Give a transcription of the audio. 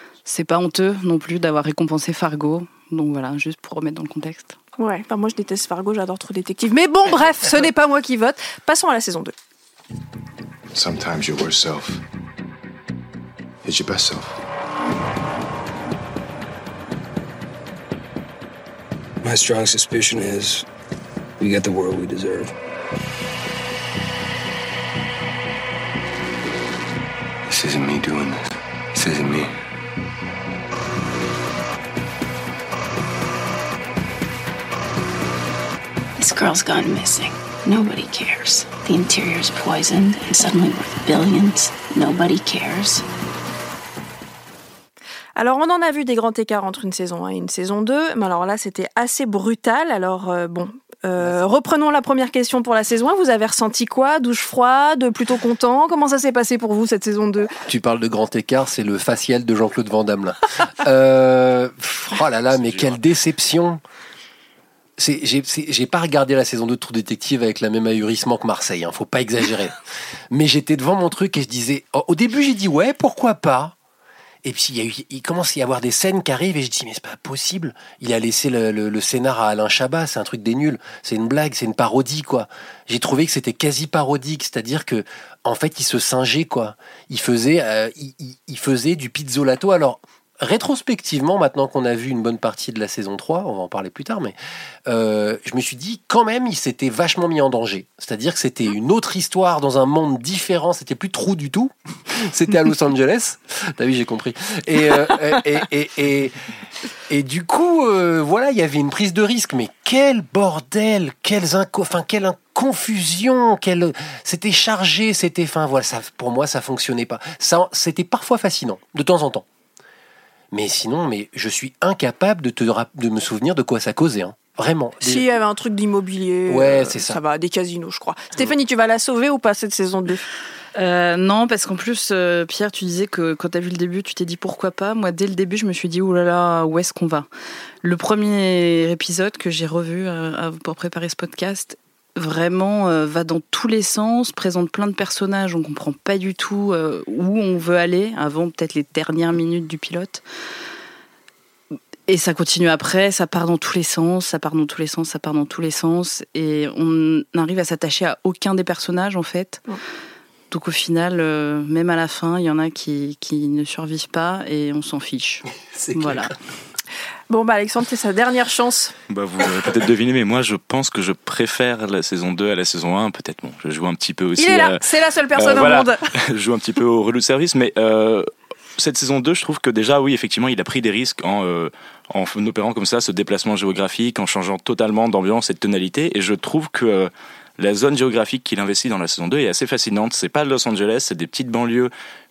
C'est pas honteux non plus d'avoir récompensé Fargo. Donc voilà, juste pour remettre dans le contexte. Ouais, enfin, moi je déteste Fargo, j'adore True Detective. Mais bon, bref, ce n'est pas moi qui vote. Passons à la saison 2. Sometimes your worst self is your best self. My strong suspicion is we get the world we deserve. This isn't me doing this. This isn't me. This girl's gone missing. Nobody cares. The interior's poisoned and suddenly worth billions. Nobody cares. Alors, on en a vu des grands écarts entre une saison 1 et une saison 2, mais alors là, c'était assez brutal. Alors, euh, bon, euh, reprenons la première question pour la saison 1. Vous avez ressenti quoi? Douche froide? Plutôt content? Comment ça s'est passé pour vous cette saison 2 Tu parles de grand écart, c'est le facial de Jean-Claude Van Damme là. Euh, oh là là, mais quelle déception J'ai pas regardé la saison 2 de True Détective avec la même ahurissement que Marseille, hein, faut pas exagérer. mais j'étais devant mon truc et je disais, oh, au début j'ai dit ouais, pourquoi pas? Et puis il, y a eu- il commence à y avoir des scènes qui arrivent et je dis mais c'est pas possible. Il a laissé le, le- le scénar à Alain Chabat, c'est un truc des nuls, c'est une blague, c'est une parodie quoi. J'ai trouvé que c'était quasi parodique, c'est-à-dire que en fait il se singeait quoi. Il faisait, euh, il, il- il faisait du pizzolato. Alors rétrospectivement, maintenant qu'on a vu une bonne partie de la saison 3, on va en parler plus tard, mais euh, je me suis dit quand même il s'était vachement mis en danger. C'est-à-dire que c'était une autre histoire dans un monde différent, c'était plus trou du tout. C'était à Los Angeles. T'as vu, j'ai compris. Et, euh, et, et, et, et du coup, euh, voilà, il y avait une prise de risque. Mais quel bordel, quelles inco enfin, quelle confusion, c'était chargé, c'était, enfin voilà, ça, pour moi, ça fonctionnait pas. Ça, c'était parfois fascinant, de temps en temps. Mais sinon, mais je suis incapable de te de me souvenir de quoi ça causait. hein. Vraiment. Des- Si, il y avait un truc d'immobilier. Ouais, euh, c'est ça. Ça va, des casinos, je crois. Stéphanie, tu vas la sauver ou pas cette saison 2 Euh, non, parce qu'en plus, euh, Pierre, tu disais que quand tu as vu le début, tu t'es dit pourquoi pas. Moi, dès le début, je me suis dit, oh là là, où est-ce qu'on va? Le premier épisode que j'ai revu euh, pour préparer ce podcast, vraiment euh, va dans tous les sens, présente plein de personnages, on comprend pas du tout euh, où on veut aller, avant peut-être les dernières minutes du pilote. Et ça continue après, ça part dans tous les sens, ça part dans tous les sens, ça part dans tous les sens, et on n'arrive à s'attacher à aucun des personnages en fait. Donc au final, euh, même à la fin, il y en a qui, qui ne survivent pas et on s'en fiche. voilà. Bon, bah Alexandre, c'est sa dernière chance. Bah, vous l'avez peut-être deviné, mais moi je pense que je préfère la saison 2 à la saison 1. Peut-être, bon, je joue un petit peu aussi. Il est là, c'est la seule personne Euh, au monde. je joue un petit peu au relou de service, mais euh, cette saison 2, je trouve que déjà, oui, effectivement, il a pris des risques en, euh, en opérant comme ça ce déplacement géographique, en changeant totalement d'ambiance et de tonalité. Et je trouve que euh, la zone géographique qu'il investit dans la saison 2 est assez fascinante. C'est pas Los Angeles, c'est des petites banlieues